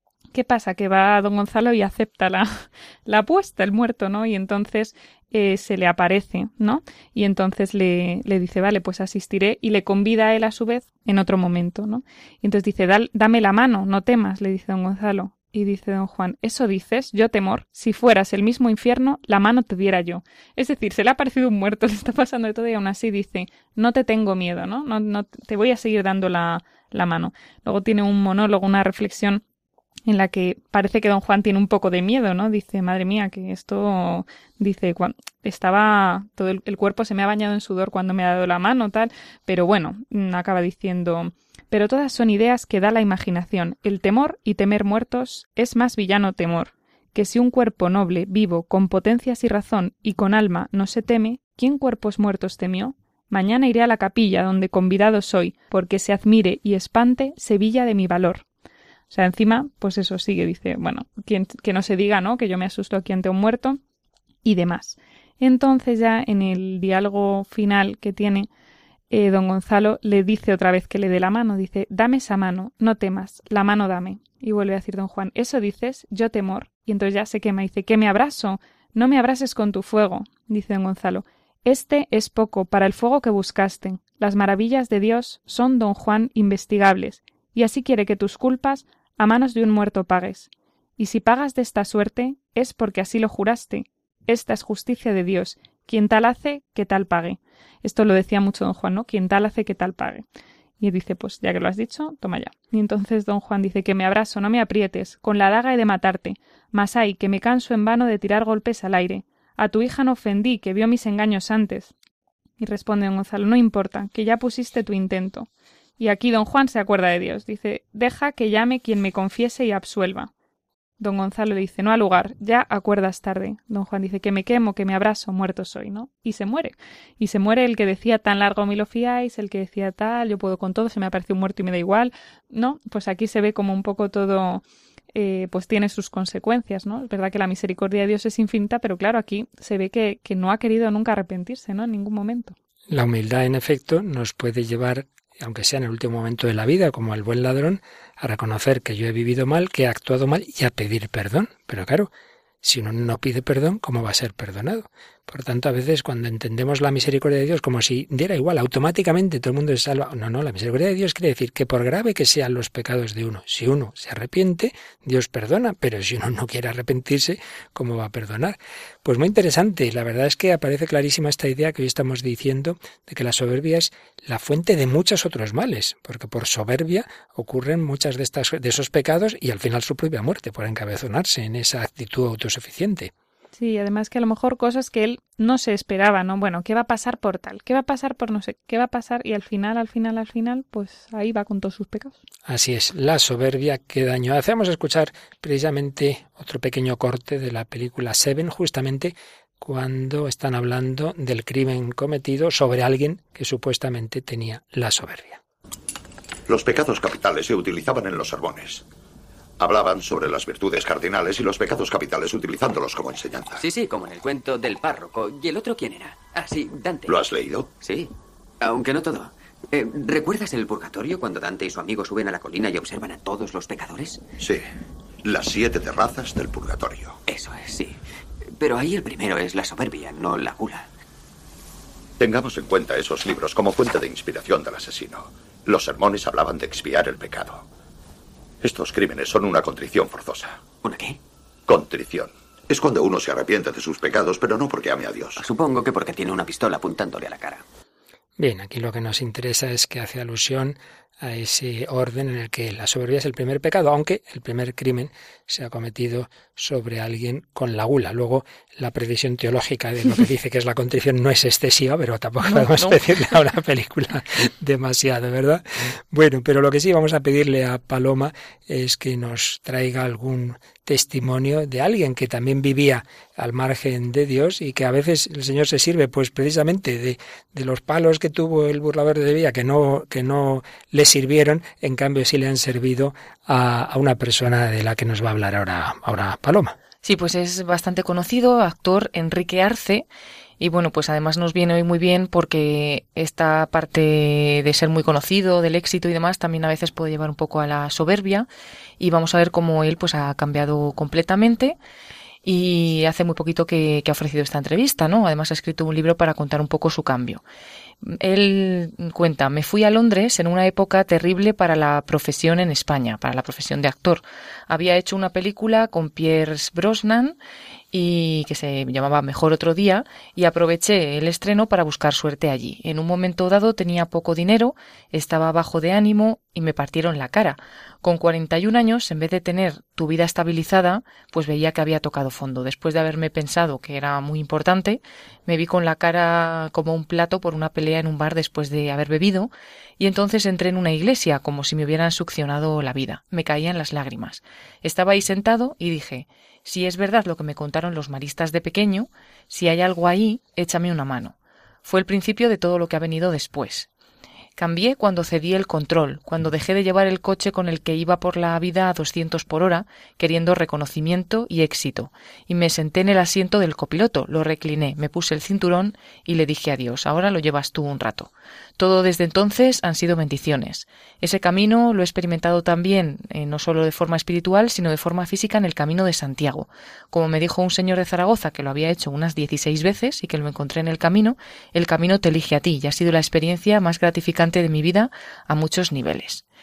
¿Qué pasa? Que va don Gonzalo y acepta la, la apuesta, el muerto, ¿no? Y entonces eh, se le aparece, ¿no? Y entonces le, le, dice, vale, pues asistiré y le convida a él a su vez en otro momento, ¿no? Y entonces dice, dame la mano, no temas, le dice don Gonzalo. Y dice don Juan, ¿eso dices? Yo temor, si fueras el mismo infierno, la mano te diera yo. Es decir, se le ha parecido un muerto, le está pasando de todo y aún así dice, no te tengo miedo, ¿no? No, no te voy a seguir dando la, la mano. Luego tiene un monólogo, una reflexión en la que parece que don Juan tiene un poco de miedo, ¿no? Dice, madre mía, que esto, dice, estaba, todo el, el, cuerpo se me ha bañado en sudor cuando me ha dado la mano, tal, pero bueno, acaba diciendo, pero todas son ideas que da la imaginación. El temor y temer muertos es más villano temor, que si un cuerpo noble, vivo, con potencias y razón y con alma no se teme, ¿quién cuerpos muertos temió? Mañana iré a la capilla donde convidado soy, porque se admire y espante Sevilla de mi valor. O sea, encima, pues eso sigue, dice, bueno, que no se diga, ¿no? Que yo me asusto aquí ante un muerto y demás. Entonces ya en el diálogo final que tiene, eh, don Gonzalo le dice otra vez que le dé la mano, dice, dame esa mano, no temas, la mano dame. Y vuelve a decir don Juan, eso dices, yo temor. Y entonces ya se quema, dice, que me abrazo, no me abrases con tu fuego, dice don Gonzalo. Este es poco para el fuego que buscaste. Las maravillas de Dios son, don Juan, investigables, y así quiere que tus culpas a manos de un muerto pagues. Y si pagas de esta suerte, es porque así lo juraste. Esta es justicia de Dios. Quien tal hace, que tal pague. Esto lo decía mucho don Juan, ¿no? Quien tal hace, que tal pague. Y dice, pues ya que lo has dicho, toma ya. Y entonces don Juan dice, que me abrazo, no me aprietes, con la daga he de matarte. Mas hay, que me canso en vano de tirar golpes al aire. A tu hija no ofendí, que vio mis engaños antes. Y responde don Gonzalo, no importa, que ya pusiste tu intento. Y aquí don Juan se acuerda de Dios. Dice, deja que llame quien me confiese y absuelva. Don Gonzalo dice, no al lugar, ya acuerdas tarde. Don Juan dice, que me quemo, que me abrazo, muerto soy, ¿no? Y se muere. Y se muere el que decía, tan largo me lo fiáis, el que decía tal, yo puedo con todo, se me aparece un muerto y me da igual. No, pues aquí se ve como un poco todo, eh, pues tiene sus consecuencias, ¿no? Es verdad que la misericordia de Dios es infinita, pero claro, aquí se ve que, que no ha querido nunca arrepentirse, ¿no? En ningún momento. La humildad, en efecto, nos puede llevar aunque sea en el último momento de la vida, como el buen ladrón, a reconocer que yo he vivido mal, que he actuado mal y a pedir perdón. Pero claro, si uno no pide perdón, ¿cómo va a ser perdonado? Por tanto, a veces cuando entendemos la misericordia de Dios como si diera igual, automáticamente todo el mundo se salva. No, no, la misericordia de Dios quiere decir que por grave que sean los pecados de uno, si uno se arrepiente, Dios perdona, pero si uno no quiere arrepentirse, ¿cómo va a perdonar? Pues muy interesante. La verdad es que aparece clarísima esta idea que hoy estamos diciendo de que la soberbia es la fuente de muchos otros males, porque por soberbia ocurren muchas de estas de esos pecados y al final su propia muerte por encabezonarse en esa actitud autosuficiente. Sí, además que a lo mejor cosas que él no se esperaba, ¿no? Bueno, ¿qué va a pasar por tal? ¿Qué va a pasar por no sé? ¿Qué va a pasar? Y al final, al final, al final, pues ahí va con todos sus pecados. Así es, la soberbia, qué daño hace. Vamos a escuchar precisamente otro pequeño corte de la película Seven, justamente cuando están hablando del crimen cometido sobre alguien que supuestamente tenía la soberbia. Los pecados capitales se utilizaban en los sermones. Hablaban sobre las virtudes cardinales y los pecados capitales utilizándolos como enseñanza. Sí, sí, como en el cuento del párroco. ¿Y el otro quién era? Ah, sí, Dante. ¿Lo has leído? Sí, aunque no todo. Eh, ¿Recuerdas el purgatorio cuando Dante y su amigo suben a la colina y observan a todos los pecadores? Sí, las siete terrazas del purgatorio. Eso es, sí. Pero ahí el primero es la soberbia, no la gula. Tengamos en cuenta esos libros como fuente de inspiración del asesino. Los sermones hablaban de expiar el pecado. Estos crímenes son una contrición forzosa. ¿Una qué? Contrición. Es cuando uno se arrepiente de sus pecados, pero no porque ame a Dios. Supongo que porque tiene una pistola apuntándole a la cara. Bien, aquí lo que nos interesa es que hace alusión a ese orden en el que la soberbia es el primer pecado, aunque el primer crimen se ha cometido sobre alguien con la gula. Luego, la precisión teológica de lo que dice que es la contrición no es excesiva, pero tampoco podemos pedirle a una película demasiado, ¿verdad? Bueno, pero lo que sí vamos a pedirle a Paloma es que nos traiga algún testimonio de alguien que también vivía al margen de Dios y que a veces el Señor se sirve pues precisamente de, de los palos que tuvo el burlador de Villa que no, que no le sirvieron, en cambio sí le han servido a, una persona de la que nos va a hablar ahora, ahora Paloma. Sí, pues es bastante conocido, actor Enrique Arce, y bueno, pues además nos viene hoy muy bien porque esta parte de ser muy conocido, del éxito y demás, también a veces puede llevar un poco a la soberbia y vamos a ver cómo él pues ha cambiado completamente y hace muy poquito que, que, ha ofrecido esta entrevista, ¿no? Además ha escrito un libro para contar un poco su cambio. Él cuenta, me fui a Londres en una época terrible para la profesión en España, para la profesión de actor. Había hecho una película con Pierce Brosnan y que se llamaba Mejor otro día y aproveché el estreno para buscar suerte allí. En un momento dado tenía poco dinero, estaba bajo de ánimo y me partieron la cara. Con 41 años, en vez de tener tu vida estabilizada, pues veía que había tocado fondo. Después de haberme pensado que era muy importante, me vi con la cara como un plato por una pelea en un bar después de haber bebido y entonces entré en una iglesia como si me hubieran succionado la vida. Me caían las lágrimas. Estaba ahí sentado y dije si es verdad lo que me contaron los maristas de pequeño, si hay algo ahí, échame una mano. Fue el principio de todo lo que ha venido después. Cambié cuando cedí el control, cuando dejé de llevar el coche con el que iba por la vida a 200 por hora, queriendo reconocimiento y éxito, y me senté en el asiento del copiloto, lo recliné, me puse el cinturón y le dije adiós, ahora lo llevas tú un rato. Todo desde entonces han sido bendiciones. Ese camino lo he experimentado también, eh, no solo de forma espiritual, sino de forma física en el camino de Santiago. Como me dijo un señor de Zaragoza que lo había hecho unas 16 veces y que lo encontré en el camino, el camino te elige a ti y ha sido la experiencia más gratificante de mi vida a muchos niveles